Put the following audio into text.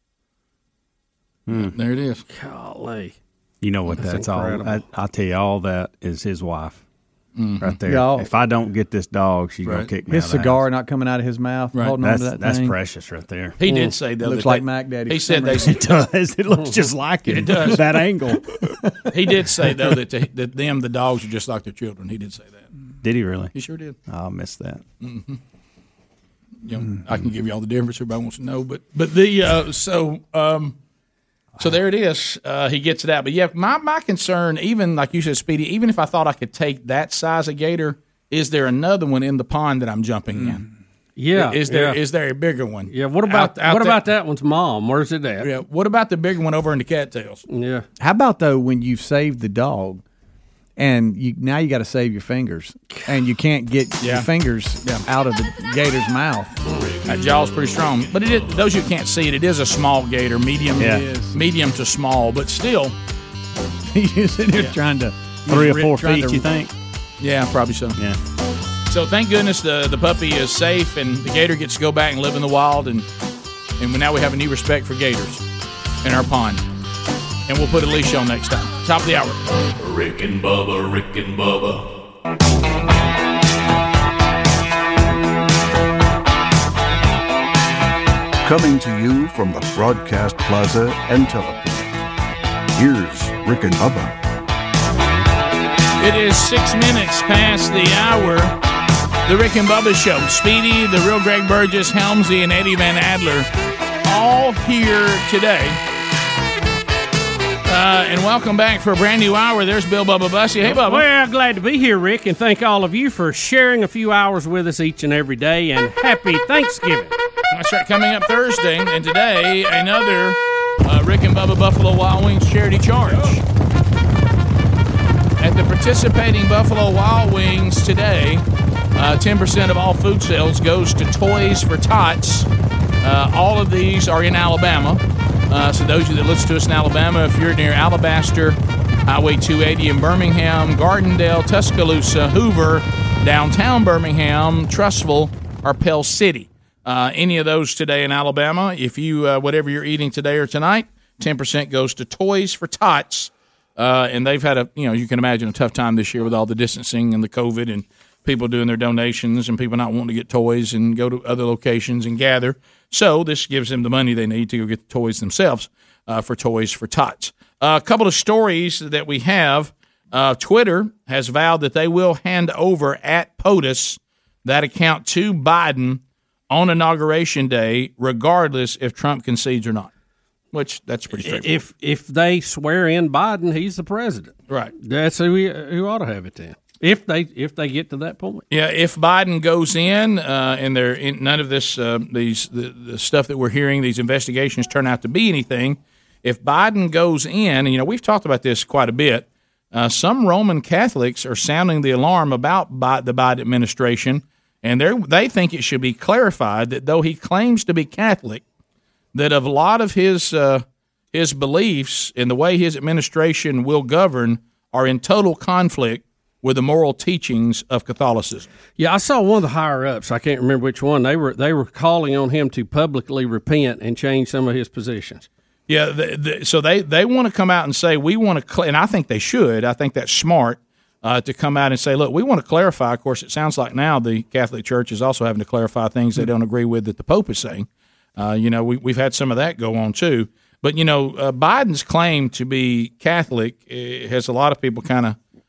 There it is. Golly. You know what? That's That's, all. incredible. I, I'll tell you, all that is his wife, Mm-hmm. Mhm. right there. Y'all- if I don't get this dog, she's gonna Right. kick me. His out of the cigar not coming out of his mouth, Right. holding on to That's- that that's thing. precious right there. He did say though. Looks that like they- Mac Daddy. He for said some they. Mm-hmm. reason. It does. It looks just like him. It does. That angle. he did say though that they, that them the dogs are just like their children. He did say that. house. Did he really? He sure did. I missed that. Mm-hmm. hmm You know, I can give you all the difference. Everybody wants to know, but but the uh, so um, so there it is. Uh, he gets it out. But yeah, my my concern, even like you said, Speedy, even if I thought I could take that size of gator, is there another one in the pond that I'm jumping in? Yeah, I- Is there is yeah. there a bigger one? Yeah. What about Out- out what there- about that one's mom? Where's it at? Yeah. What about the bigger one over in the cattails? Yeah. How about though when you've saved the dog, and you now you got to save your fingers, and you can't get Yeah. your fingers out of the gator's mouth. That jaw's pretty strong, but it is, those who can't see it, it is a small gator, medium, Yeah. It is. medium to small, but still. You're sitting here Yeah. trying to Three or rip- four trying feet, to- you think? Yeah, probably so. Yeah. So thank goodness the the puppy is safe, and the gator gets to go back and live in the wild, and and now we have a new respect for gators in our pond, and we'll put a leash on next time. Top of the hour. Rick and Bubba, Rick and Bubba, Coming to you from the Broadcast Plaza and Telephone. Here's Rick and Bubba. It is six minutes past the hour. The Rick and Bubba Show. Speedy, the real Greg Burgess, Helmsy, and Eddie Van Adler, all here today. Uh, and welcome back for a brand new hour. There's Bill Bubba Bussy. Hey, Bubba. Well, glad to be here, Rick, and thank all of you for sharing a few hours with us each and every day. And happy Thanksgiving. That's right. Coming up Thursday and today, another uh, Rick and Bubba Buffalo Wild Wings charity charge. At the participating Buffalo Wild Wings today, uh, 10% of all food sales goes to Toys for Tots. Uh, all of these are in Alabama. Uh, so those of you that listen to us in Alabama, if you're near Alabaster, Highway 280 in Birmingham, Gardendale, Tuscaloosa, Hoover, downtown Birmingham, Trustville, or Pell City. Uh, any of those today in Alabama, if you uh, whatever you're eating today or tonight, 10% goes to Toys for Tots. Uh, and they've had a you know you can imagine a tough time this year with all the distancing and the COVID and people doing their donations and people not wanting to get toys and go to other locations and gather. So this gives them the money they need to go get the toys themselves uh, for Toys for Tots. Uh, a couple of stories that we have. Uh, Twitter has vowed that they will hand over at POTUS that account to Biden on inauguration day, regardless if Trump concedes or not. Which that's pretty straightforward. If if they swear in Biden, he's the president. Right. That's who we, who ought to have it then. If they if they get to that point. Yeah, if Biden goes in uh, and there in none of this uh, these the, the stuff that we're hearing these investigations turn out to be anything, if Biden goes in, and you know we've talked about this quite a bit, uh, some Roman Catholics are sounding the alarm about Bi- the Biden administration, and they they think it should be clarified that though he claims to be Catholic, that of a lot of his uh, his beliefs and the way his administration will govern are in total conflict with the moral teachings of Catholicism. Yeah, I saw one of the higher ups. I can't remember which one. They were they were calling on him to publicly repent and change some of his positions. Yeah, the, the, so they they want to come out and say we want to, cl-, and I think they should. I think that's smart. uh, to come out and say, look, we want to clarify. Of course, it sounds like now the Catholic Church is also having to clarify things they don't agree with that the Pope is saying. Uh, you know, we, we've had some of that go on too. But, you know, uh, Biden's claim to be Catholic eh, has a lot of people kind of